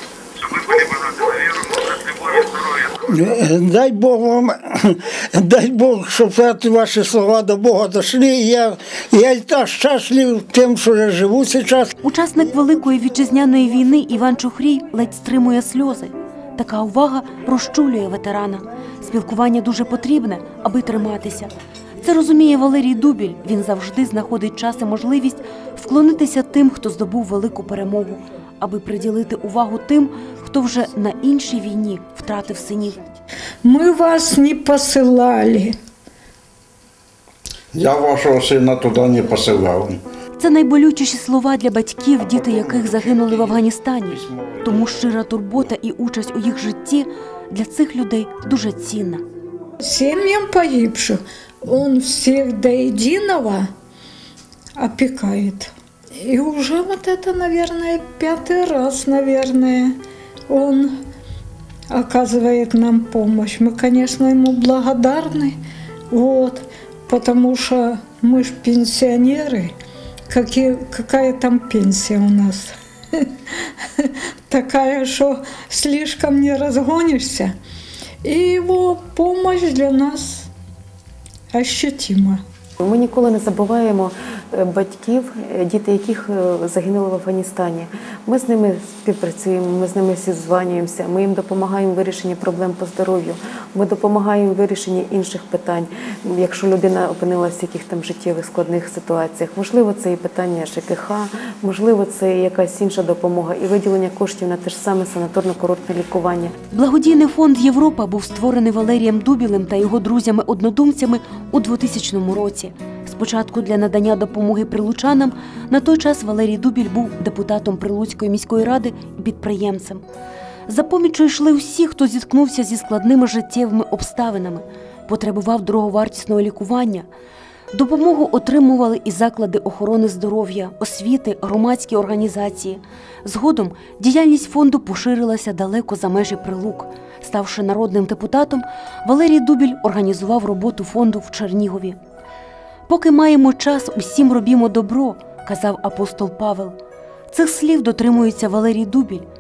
Э, дай Бог вам дай Бог, чтобы ваши слова до Бога дошли. Я, я и так счастлив тем, что я живу сейчас. Учасник Великої вітчизняної війни Іван Чухрій ледь стримує сльози. Така увага розчулює ветерана. Спілкування дуже потрібне, аби триматися. Це розуміє Валерій Дубіль. Він завжди знаходить час і можливість вклонитися тим, хто здобув велику перемогу, аби приділити увагу тим, хто вже на іншій війні втратив синів. Ми вас не посилали. Я вашого сина туди не посилав. Це найболючіші слова для батьків, діти яких загинули в Афганістані. Тому щира турбота і участь у їх житті для цих людей дуже цінна. Сім'ям погибших він всіх до єдиного опікає. І вже вот это, п'ятий раз, наверное, он оказывает нам помощь. Мы, конечно, ему благодарны, вот, потому что мы же пенсионеры. Какие, какая там пенсия у нас? Такая, что слишком не разгонишься. І його допомога для нас ощутима. Ми ніколи не забуваємо батьків, е, діти яких е, загинули в Афганістані. Ми з ними співпрацюємо, ми з ними зізванюємося, ми їм допомагаємо вирішенні проблем по здоров'ю, ми допомагаємо в вирішенні інших питань, якщо людина опинилася в яких там життєвих складних ситуаціях. Можливо, це і питання ЖКХ, можливо, це і якась інша допомога, і виділення коштів на те ж саме санаторно-курортне лікування. Благодійний фонд Європа був створений Валерієм Дубілем та його друзями-однодумцями у 2000 році. Спочатку для надання допомоги прилучанам на той час Валерій Дубіль був депутатом Прилуцької міської ради і підприємцем. За поміччю йшли всі, хто зіткнувся зі складними життєвими обставинами, потребував дороговартісного лікування. Допомогу отримували і заклади охорони здоров'я, освіти, громадські організації. Згодом діяльність фонду поширилася далеко за межі прилук. Ставши народним депутатом, Валерій Дубіль організував роботу фонду в Чернігові. Поки маємо час, усім робімо добро, казав апостол Павел. Цих слів дотримується Валерій Дубіль.